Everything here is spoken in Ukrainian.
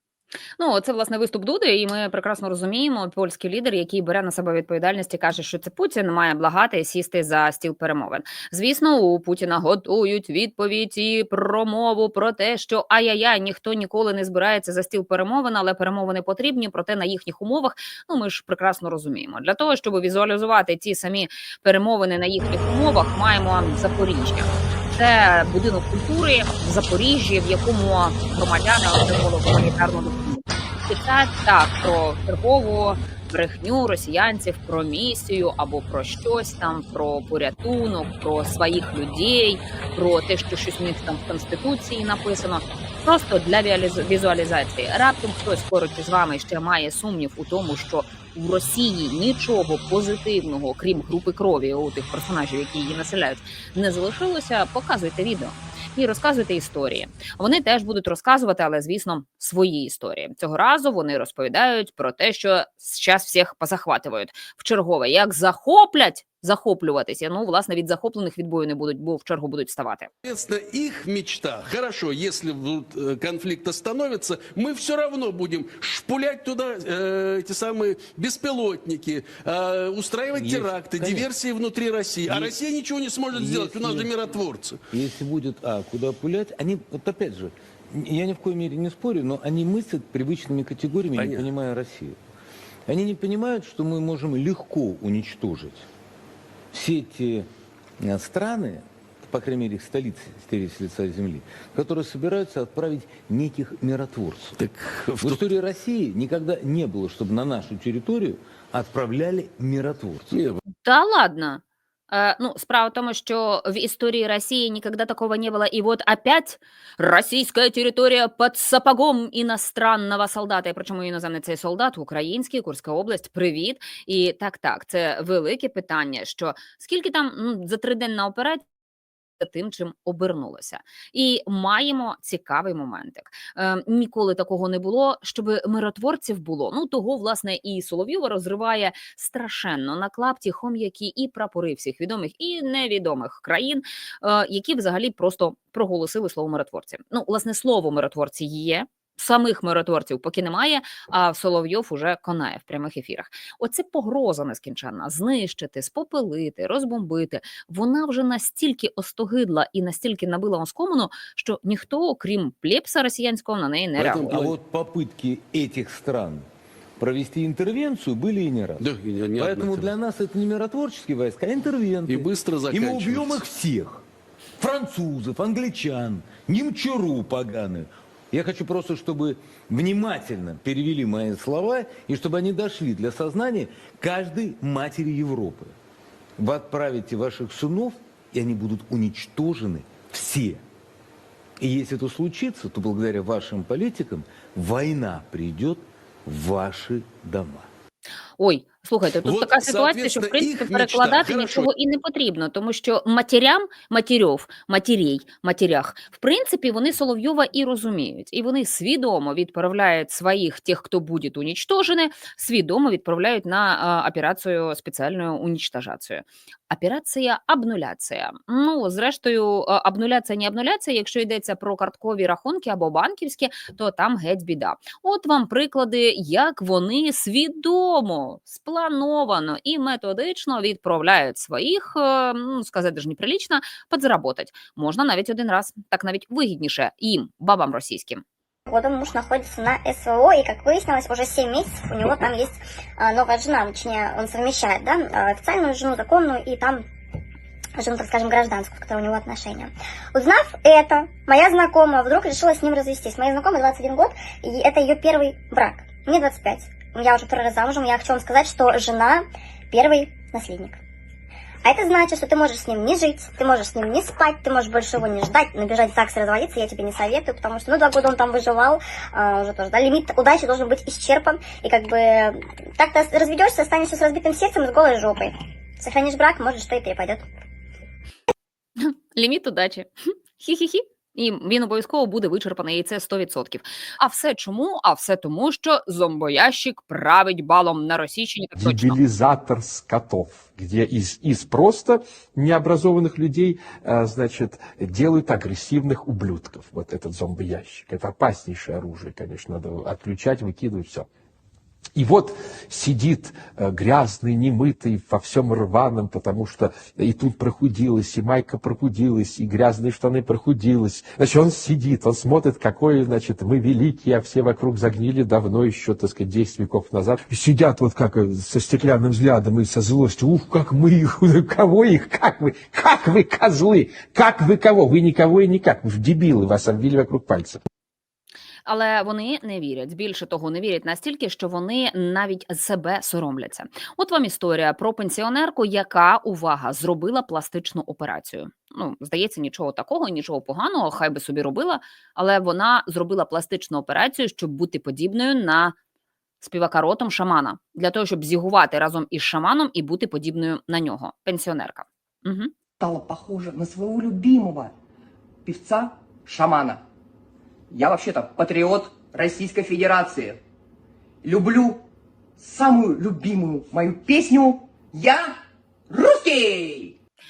Ну, це власне виступ Дуди, і ми прекрасно розуміємо польський лідер, який бере на себе відповідальність і каже, що це Путін має благати сісти за стіл перемовин. Звісно, у Путіна готують відповідь і промову про те, що ай-яй-яй, ніхто ніколи не збирається за стіл перемовин, але перемовини потрібні, проте на їхніх умовах. Ну ми ж прекрасно розуміємо. Для того щоб візуалізувати ті самі перемовини на їхніх умовах, маємо Запоріжжя. Це будинок культури в Запоріжжі, в якому громадяни отримали гуманітарну допомогу. І це так про чергову брехню росіянців про місію або про щось там, про порятунок, про своїх людей, про те, що щось у них там в конституції написано. Просто для візуалізації. Раптом хтось поруч із вами ще має сумнів у тому, що в Росії нічого позитивного, крім групи крові у тих персонажів, які її населяють, не залишилося. Показуйте відео і розказуйте історії. Вони теж будуть розказувати, але звісно, свої історії. Цього разу вони розповідають про те, що зараз всіх позахватують в чергове. Як захоплять захоплюватися. Ну, власне, від захоплених відбою не будуть, бо в чергу будуть ставати. їх мечта. Хорошо, якщо е, конфлікт остановиться, ми все одно будемо шпулять туди э, ті самі безпілотники, е, э, устраивать теракти, конечно. диверсії внутрі Росії. А Росія нічого не зможе зробити. У нас же миротворці. Якщо буде а куди пулять, вони, от опять же, я ни в коей мере не спорю, но они мыслят привычными категориями, Понятно. не понимая Россию. Они не понимают, что мы можем легко уничтожить все эти э, страны, по крайней мере, их столицы, стереть с лица земли, которые собираются отправить неких миротворцев. Так, в тут... истории России никогда не было, чтобы на нашу территорию отправляли миротворцев. Да ладно? Е, ну, справа в тому, що в історії Росії никогда такого не було. І от опять російська територія під сапогом іностранного солдата. І причому іноземний цей солдат, український, Курська область, привіт. І так, так, це велике питання, що скільки там ну, за триденна операція тим, чим обернулося. І маємо цікавий моментик. Е, ніколи такого не було, щоб миротворців було. Ну того, власне, і Соловйова розриває страшенно на клапті хом'які і прапори всіх відомих і невідомих країн, е, які взагалі просто проголосили слово миротворці. Ну, власне, слово миротворці є самих миротворців поки немає. А Соловйов уже конає в прямих ефірах. Оце погроза нескінченна знищити, спопилити, розбомбити. Вона вже настільки остогидла і настільки набила оскомину, що ніхто, крім плєпса росіянського, на неї не реагує. А от попитки цих стран. провести интервенцию были и не раз. Да, не, не Поэтому для нас это не миротворческие войска, а интервенты. И быстро заканчиваются. И мы убьем их всех. Французов, англичан, немчуру поганых, Я хочу просто, чтобы внимательно перевели мои слова и чтобы они дошли для сознания каждой матери Европы. Вы отправите ваших сынов, и они будут уничтожены все. И если это случится, то благодаря вашим политикам война придет в ваши дома. Ой, слухайте, тут Вот, така ситуація, що в принципі їх мечта. перекладати Хорошо. нічого і не потрібно, тому що матерям, матірьов, матірей, матірях, в принципі, вони Соловйова і розуміють, і вони свідомо відправляють своїх тих, хто буде унічтожений, свідомо відправляють на операцію спеціальну унічтажацію. Операція обнуляція. Ну, зрештою, а, обнуляція, не обнуляція, якщо йдеться про карткові рахунки або банківські, то там геть біда. От вам приклади, як вони свідомо, плану сплановано і методично відправляють своїх, е, ну сказати ж неприлічно, подзаработать. Можна навіть один раз, так навіть вигідніше їм, бабам російським. Годом муж находится на СВО, и, как выяснилось, уже 7 месяцев у него там есть новая жена, точнее, он совмещает, да, официальную жену, законную, и там жену, так скажем, гражданскую, которая у него отношения. Узнав это, моя знакомая вдруг решила с ним развестись. Моей знакомой 21 год, и это ее первый брак. Мне 25. Ну, я уже второй раз замужем, я хочу вам сказать, что жена первый наследник. А это значит, что ты можешь с ним не жить, ты можешь с ним не спать, ты можешь больше его не ждать, набежать в ЗАГС развалиться, я тебе не советую, потому что, ну, два года он там выживал, а, уже тоже, да, лимит удачи должен быть исчерпан, и как бы так ты разведешься, останешься с разбитым сердцем и с голой жопой. Сохранишь брак, может, что и перепадет. Лимит удачи. Хи-хи-хи. І він обов'язково буде вичерпаний і це 100%. А все чому? А все тому, що зомбоящик править балом на Російщині. Так точно. Дебилизатор скотов, где из, просто необразованих людей, значить делають агресивних ублюдків. Вот этот зомбоящик. Это опаснейшее оружие, конечно, надо отключать, выкидывать, все. И вот сидит э, грязный, немытый, во всем рваном, потому что и тут прохудилась, и майка прохудилась, и грязные штаны прохудилась. Значит, он сидит, он смотрит, какой, значит, мы великие, а все вокруг загнили давно еще, так сказать, 10 веков назад. И сидят вот как э, со стеклянным взглядом и со злостью. Ух, как мы их, кого их, как вы, как вы козлы, как вы кого? Вы никого и никак, вы дебилы, вас обвили вокруг пальца. Але вони не вірять. Більше того, не вірять настільки, що вони навіть себе соромляться. От вам історія про пенсіонерку, яка увага зробила пластичну операцію. Ну, здається, нічого такого, нічого поганого, хай би собі робила, але вона зробила пластичну операцію, щоб бути подібною на співака ротом шамана, для того, щоб зігувати разом із шаманом і бути подібною на нього. Пенсіонерка. Угу. стала похожа на своего любимого певца шамана. Я вообще-то патриот Российской Федерации. Люблю самую любимую мою песню «Я русский».